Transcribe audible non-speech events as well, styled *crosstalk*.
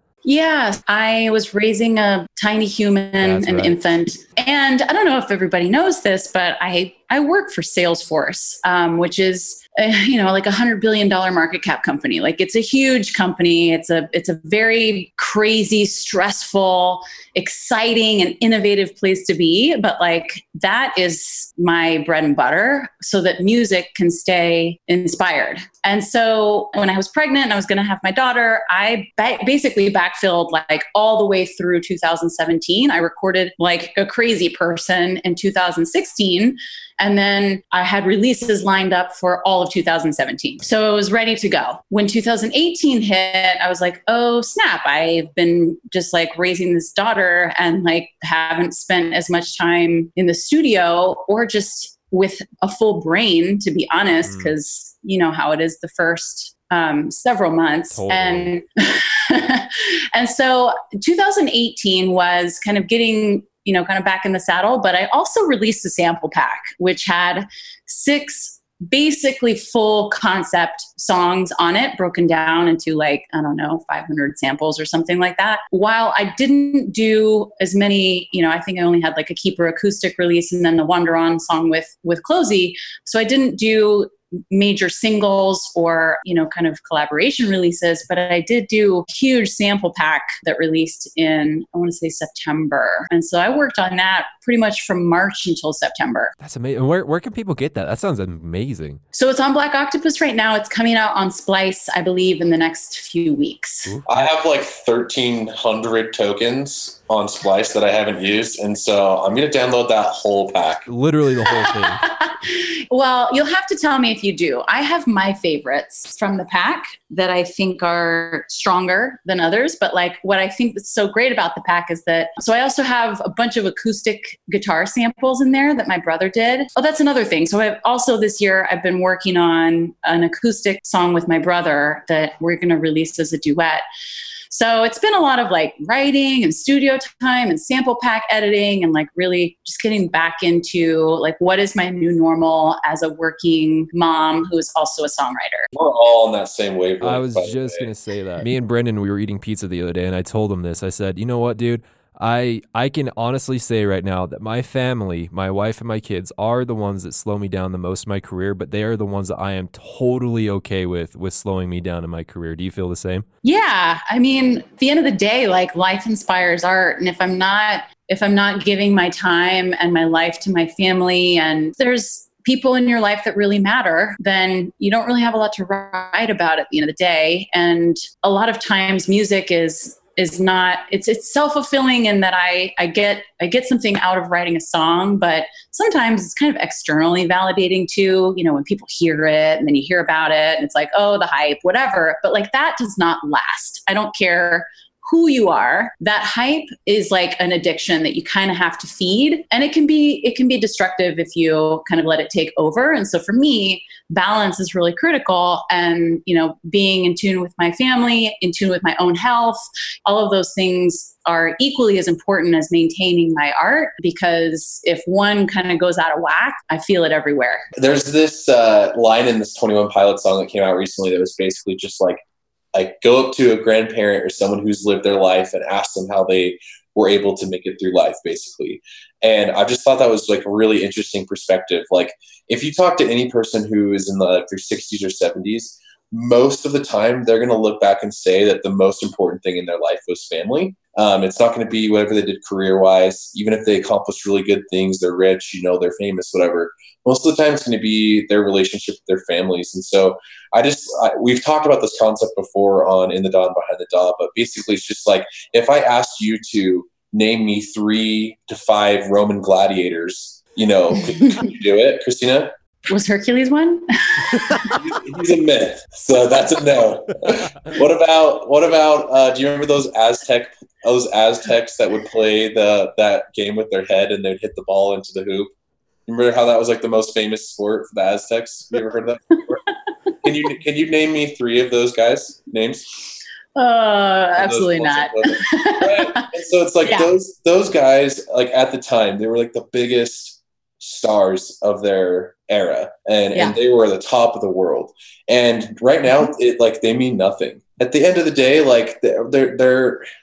Yeah, I was raising a tiny human, an right. infant, and I don't know if everybody knows this, but I I work for Salesforce, um, which is uh, you know like a hundred billion dollar market cap company. Like it's a huge company. It's a it's a very crazy, stressful, exciting, and innovative place to be. But like that is my bread and butter, so that music can stay inspired. And so when I was pregnant and I was going to have my daughter, I ba- basically backfilled like all the way through 2017. I recorded like a crazy person in 2016. And then I had releases lined up for all of 2017. So it was ready to go. When 2018 hit, I was like, oh, snap. I've been just like raising this daughter and like haven't spent as much time in the studio or just with a full brain, to be honest, Mm. because you know how it is the first um, several months. Totally. And *laughs* and so 2018 was kind of getting you know kind of back in the saddle but i also released a sample pack which had six basically full concept songs on it broken down into like i don't know 500 samples or something like that. While i didn't do as many you know i think i only had like a keeper acoustic release and then the wander on song with with closey so i didn't do major singles or you know kind of collaboration releases but i did do a huge sample pack that released in i want to say september and so i worked on that pretty much from march until september That's amazing. Where, where can people get that? That sounds amazing. so it's on black octopus right now it's coming out on splice i believe in the next few weeks Ooh. I have like 1,300 tokens on Splice that I haven't used. And so I'm going to download that whole pack. Literally the whole thing. *laughs* well, you'll have to tell me if you do. I have my favorites from the pack that I think are stronger than others. But like what I think that's so great about the pack is that so I also have a bunch of acoustic guitar samples in there that my brother did. Oh, that's another thing. So I've also this year I've been working on an acoustic song with my brother that we're going to release as a duet. So it's been a lot of like writing and studio time and sample pack editing and like really just getting back into like what is my new normal as a working mom who is also a songwriter. We're all on that same wavelength. I was just gonna say that. Me and Brendan, we were eating pizza the other day, and I told him this. I said, "You know what, dude? I I can honestly say right now that my family, my wife and my kids, are the ones that slow me down the most in my career. But they are the ones that I am totally okay with with slowing me down in my career. Do you feel the same? Yeah, I mean, at the end of the day, like life inspires art, and if I'm not if I'm not giving my time and my life to my family, and there's people in your life that really matter, then you don't really have a lot to write about at the end of the day. And a lot of times, music is is not it's it's self-fulfilling in that I I get I get something out of writing a song, but sometimes it's kind of externally validating too, you know, when people hear it and then you hear about it and it's like, oh, the hype, whatever. But like that does not last. I don't care who you are that hype is like an addiction that you kind of have to feed. And it can be it can be destructive if you kind of let it take over. And so for me balance is really critical. And you know being in tune with my family in tune with my own health all of those things are equally as important as maintaining my art. Because if one kind of goes out of whack i feel it everywhere. There's this uh, line in this 21 Pilot song that came out recently that was basically just like, like go up to a grandparent or someone who's lived their life and ask them how they were able to make it through life, basically. And I just thought that was like a really interesting perspective. Like, if you talk to any person who is in the, like, their 60s or 70s, most of the time they're going to look back and say that the most important thing in their life was family. Um, it's not going to be whatever they did career wise, even if they accomplished really good things, they're rich, you know, they're famous, whatever. Most of the time, it's going to be their relationship with their families. And so, I just, I, we've talked about this concept before on In the Daw Behind the Daw, but basically, it's just like if I asked you to name me three to five Roman gladiators, you know, could, could you do it, Cristina? Was Hercules one? he's, *laughs* he's a myth, so that's a no. what about what about? Uh, do you remember those Aztec those Aztecs that would play the that game with their head and they'd hit the ball into the hoop? Remember how that was like the most famous sport for the Aztecs? You ever heard of that? Can you can you name me three of those guys' names? Uh, absolutely not. *laughs* Right? So it's like Yeah. those those guys like at the time they were like the biggest stars of their era and Yeah. and they were the top of the world. And right now it like they mean nothing. At the end of the day like their their their,